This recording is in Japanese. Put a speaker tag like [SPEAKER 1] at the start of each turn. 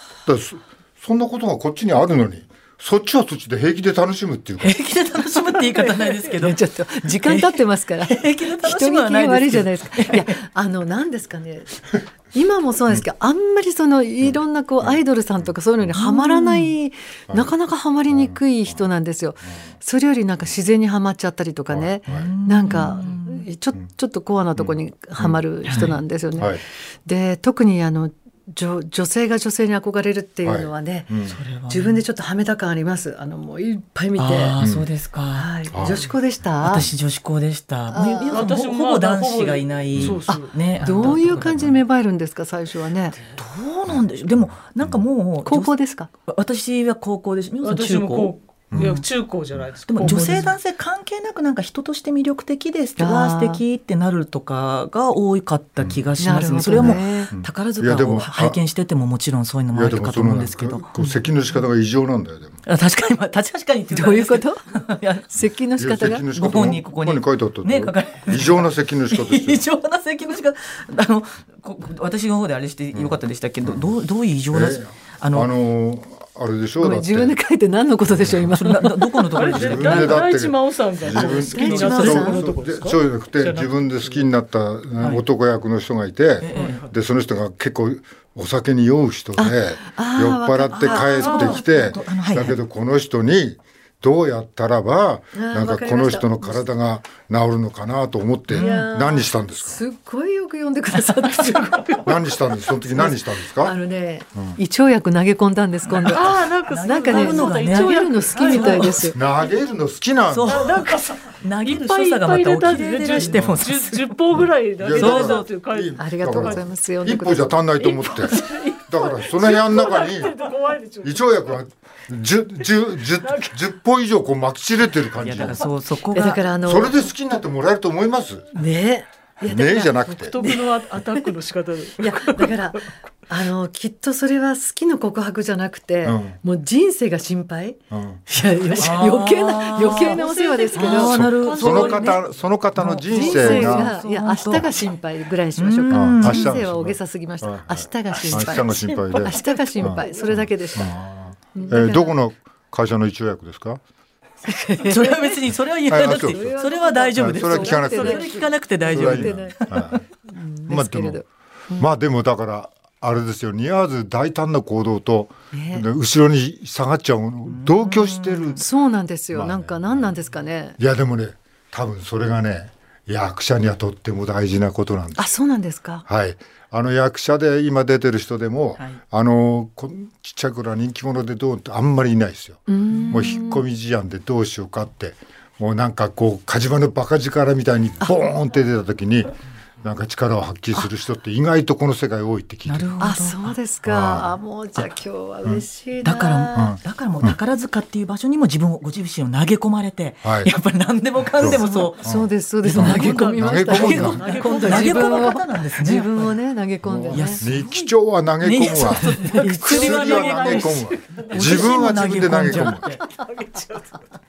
[SPEAKER 1] らそそんなことがこっちにあるのにそっちはそっちで平気で楽しむっていうか
[SPEAKER 2] 平気で楽しむって言い方ないですけど。
[SPEAKER 3] ちょっと時間経ってますから
[SPEAKER 2] 平気で楽しむはない
[SPEAKER 3] 人聞き悪い
[SPEAKER 2] です
[SPEAKER 3] じ
[SPEAKER 2] け
[SPEAKER 3] ゃない
[SPEAKER 2] ど。
[SPEAKER 3] ですか。いや、あの、なんですかね。今もそうなんですけど、あんまりその、いろんなこう、アイドルさんとかそういうのにはまらない、なかなかはまりにくい人なんですよ。それよりなんか自然にはまっちゃったりとかね
[SPEAKER 1] は、
[SPEAKER 3] なんか、ちょ、ちょっとコアなとこにはまる人なんですよね
[SPEAKER 1] はい。
[SPEAKER 3] で、特にあの、女女性が女性に憧れるっていうのはね、
[SPEAKER 1] うん
[SPEAKER 3] 自分でちょっとはめた感ありますあのもういっぱい見て、
[SPEAKER 2] あ
[SPEAKER 3] は
[SPEAKER 2] あ、そうですか。
[SPEAKER 3] い、
[SPEAKER 1] あ
[SPEAKER 3] 女子校でした
[SPEAKER 2] 私女子校でした。
[SPEAKER 3] あ
[SPEAKER 2] みゆみゆさん
[SPEAKER 4] 私
[SPEAKER 2] ほ
[SPEAKER 4] も
[SPEAKER 2] ほぼ男子がいない。
[SPEAKER 3] そうそう
[SPEAKER 2] あね、あの
[SPEAKER 3] どういう感じに
[SPEAKER 2] ど
[SPEAKER 3] 芽生えるんですか最初はね
[SPEAKER 2] うなんでしょう。でもなんかもう
[SPEAKER 3] 高校
[SPEAKER 2] で
[SPEAKER 3] ですか
[SPEAKER 2] 私は高校でしみゆさん
[SPEAKER 4] 私
[SPEAKER 2] 中
[SPEAKER 4] も
[SPEAKER 2] 高
[SPEAKER 4] こ。う、いや中高じゃないです
[SPEAKER 2] で
[SPEAKER 4] か。
[SPEAKER 2] も
[SPEAKER 4] 高校
[SPEAKER 2] 女
[SPEAKER 4] です
[SPEAKER 2] 性男性関係なくなんか人として魅力的です
[SPEAKER 3] あー
[SPEAKER 2] わあ素敵ってなるとかが多かった気がしますね。それはもう宝
[SPEAKER 1] いやで
[SPEAKER 2] 塚を
[SPEAKER 1] も
[SPEAKER 2] 拝見しててももちろんそういうの
[SPEAKER 1] い
[SPEAKER 2] もあ
[SPEAKER 1] や
[SPEAKER 2] る
[SPEAKER 1] で
[SPEAKER 2] か
[SPEAKER 1] も
[SPEAKER 2] と
[SPEAKER 1] そ
[SPEAKER 2] 思
[SPEAKER 1] の
[SPEAKER 2] うん
[SPEAKER 1] な
[SPEAKER 2] で
[SPEAKER 1] ん
[SPEAKER 2] すけ
[SPEAKER 1] か
[SPEAKER 2] ど。
[SPEAKER 1] こう咳の仕方が異常なんだよでも。
[SPEAKER 2] あ確かにまあ確かにっ て
[SPEAKER 3] どういうこと
[SPEAKER 2] いや
[SPEAKER 3] 咳の仕方が
[SPEAKER 1] いや咳の仕
[SPEAKER 2] ご
[SPEAKER 1] 方
[SPEAKER 2] 本人ここに
[SPEAKER 1] 何書いてあったって
[SPEAKER 2] ね書かれ
[SPEAKER 1] 異常な咳の仕方して
[SPEAKER 2] 異
[SPEAKER 1] る。
[SPEAKER 2] 常な責任しかあのこ私の方であれしてよかったでしたけど、どうどういう異常な、
[SPEAKER 1] え
[SPEAKER 2] あ
[SPEAKER 1] あの
[SPEAKER 2] の
[SPEAKER 1] あれでしょ
[SPEAKER 3] ご
[SPEAKER 1] う
[SPEAKER 3] めん
[SPEAKER 1] だって
[SPEAKER 3] 自分で書いて何のことでしょう今
[SPEAKER 2] ななどこのと
[SPEAKER 4] あ
[SPEAKER 2] ころ
[SPEAKER 4] れ
[SPEAKER 2] でしたっ
[SPEAKER 1] 自分で
[SPEAKER 4] 絶対
[SPEAKER 2] け
[SPEAKER 1] だって
[SPEAKER 4] 大地真央さんが
[SPEAKER 1] 自分
[SPEAKER 4] 好きに
[SPEAKER 3] 大
[SPEAKER 4] な
[SPEAKER 3] 地
[SPEAKER 4] った
[SPEAKER 3] 真央さ
[SPEAKER 4] ところ
[SPEAKER 3] ん
[SPEAKER 4] とこですか
[SPEAKER 1] そうじゃなくて
[SPEAKER 4] じゃなくて
[SPEAKER 1] 自分で好きになった男役の人がいて、でその人が結構お酒に酔う人で酔っ
[SPEAKER 3] あー
[SPEAKER 1] 払って帰ってきて
[SPEAKER 2] ああのはいはい
[SPEAKER 1] だけどこの人にどうやったらばなん
[SPEAKER 3] わ
[SPEAKER 1] か
[SPEAKER 3] かりました
[SPEAKER 1] この人の体が治るのかなと思って
[SPEAKER 3] やー
[SPEAKER 1] 何したんですか
[SPEAKER 3] すっごいよく読んでくださってすごい
[SPEAKER 1] 何したんですその時何したんです
[SPEAKER 3] あ
[SPEAKER 1] か
[SPEAKER 3] のね、胃腸薬投げ込んだんです今度
[SPEAKER 4] ああなんか
[SPEAKER 3] なんかね
[SPEAKER 2] 投げ込むのがね
[SPEAKER 3] 投げるの好きみたいです
[SPEAKER 1] 投げるの好きなん
[SPEAKER 2] そう
[SPEAKER 1] だ
[SPEAKER 4] なんかさ
[SPEAKER 2] 投げ
[SPEAKER 4] い
[SPEAKER 2] る
[SPEAKER 4] っぱ
[SPEAKER 2] 所
[SPEAKER 4] いいっ
[SPEAKER 2] 作が
[SPEAKER 4] ぱ
[SPEAKER 2] ま
[SPEAKER 4] い入
[SPEAKER 2] た
[SPEAKER 4] れ
[SPEAKER 2] お
[SPEAKER 4] たん
[SPEAKER 2] 綺
[SPEAKER 4] で
[SPEAKER 2] 麗
[SPEAKER 4] ね
[SPEAKER 2] でしても
[SPEAKER 4] 十十十本ぐらい投げたんだっていう感じ。
[SPEAKER 3] ありがとうございます
[SPEAKER 1] 一歩じゃ足んないと思ってだからその部屋の中に
[SPEAKER 4] 怖いでしょ。
[SPEAKER 1] 胃腸薬は十十十十本以上こう撒き散れてる感
[SPEAKER 2] いや
[SPEAKER 1] じ
[SPEAKER 2] だからそうそこ
[SPEAKER 3] いや
[SPEAKER 2] が
[SPEAKER 3] だからあの
[SPEAKER 1] それで好きになってもらえると思います
[SPEAKER 3] ねいやだから
[SPEAKER 1] ねえじゃなくて
[SPEAKER 4] 独特のアタックの仕方で。
[SPEAKER 3] いやだからあのきっとそれは好きの告白じゃなくて、
[SPEAKER 1] うん
[SPEAKER 3] もう人生が心配い
[SPEAKER 1] うん
[SPEAKER 3] やいや余計な
[SPEAKER 2] あー
[SPEAKER 3] 余計なお世話ですけ
[SPEAKER 2] あ
[SPEAKER 3] ど
[SPEAKER 2] ーなるほど
[SPEAKER 1] その方その方の人
[SPEAKER 3] 人
[SPEAKER 1] 生
[SPEAKER 3] 生
[SPEAKER 1] が
[SPEAKER 3] がいや明日が心配ぐらいにしましょうか
[SPEAKER 1] うん
[SPEAKER 3] 人生は大げさすぎました
[SPEAKER 1] はい
[SPEAKER 3] 明
[SPEAKER 1] はい
[SPEAKER 3] 日が心
[SPEAKER 1] 明
[SPEAKER 3] 配
[SPEAKER 1] 日が心配で
[SPEAKER 3] 明、日が心配それだけでした、
[SPEAKER 1] えーどこの会社の一応役ですか
[SPEAKER 2] それは別にそれは言わなく
[SPEAKER 1] あそう
[SPEAKER 2] てそれは大丈夫です
[SPEAKER 1] それは聞かなくて
[SPEAKER 2] それは聞かなくて大丈
[SPEAKER 1] は
[SPEAKER 2] 夫
[SPEAKER 1] い
[SPEAKER 2] です
[SPEAKER 1] はい
[SPEAKER 3] で
[SPEAKER 1] まあ
[SPEAKER 3] す
[SPEAKER 1] で
[SPEAKER 3] けれど
[SPEAKER 1] もまあでもだからあれですよ似合わず大胆な行動と、
[SPEAKER 3] ね
[SPEAKER 1] で後ろに下がっちゃうの同居してる
[SPEAKER 3] そうなんですよ、
[SPEAKER 1] まあね
[SPEAKER 3] なんか何なんですかね
[SPEAKER 1] いやでもね多分それがね役者にはとっても大事なことなんです
[SPEAKER 3] あそうなんですか
[SPEAKER 1] はい。あの役者で今出てる人でも、
[SPEAKER 2] はい
[SPEAKER 1] あのこんちっちゃい頃は人気者でどうってあんまりいないですよ。もう引っ込み思案でどうしようかって、もうなんかこう火事場のバカ力みたいにボーンって出た時に、なんか力を発揮する人って意外とこの世界多いって聞いて。
[SPEAKER 2] なるほど
[SPEAKER 3] あそうですかあもうじゃあ今日は嬉しいな
[SPEAKER 2] だから、
[SPEAKER 1] うん
[SPEAKER 2] だからもう宝塚っていう場所にも自分をご自身を投げ込まれて、
[SPEAKER 1] はい
[SPEAKER 2] やっぱり何でもかんでもそう
[SPEAKER 3] そうですそうです
[SPEAKER 2] う
[SPEAKER 3] 投
[SPEAKER 2] ん
[SPEAKER 3] げ込みました
[SPEAKER 1] 投げ
[SPEAKER 3] ね
[SPEAKER 1] 込
[SPEAKER 2] 投
[SPEAKER 1] む
[SPEAKER 2] げ
[SPEAKER 3] 今
[SPEAKER 2] 込ん
[SPEAKER 3] 度
[SPEAKER 2] だ
[SPEAKER 3] 自
[SPEAKER 2] 投げ込
[SPEAKER 3] 分
[SPEAKER 2] む
[SPEAKER 3] を
[SPEAKER 2] 方なんですね
[SPEAKER 3] 自分をね投げ込んで
[SPEAKER 2] いや
[SPEAKER 3] ね
[SPEAKER 2] す
[SPEAKER 1] 日記は投げ込むわ。
[SPEAKER 2] 薬
[SPEAKER 1] 薬は
[SPEAKER 2] は
[SPEAKER 1] 投げ
[SPEAKER 2] 投げ
[SPEAKER 1] 込むわ。自分は自分で投げ込む。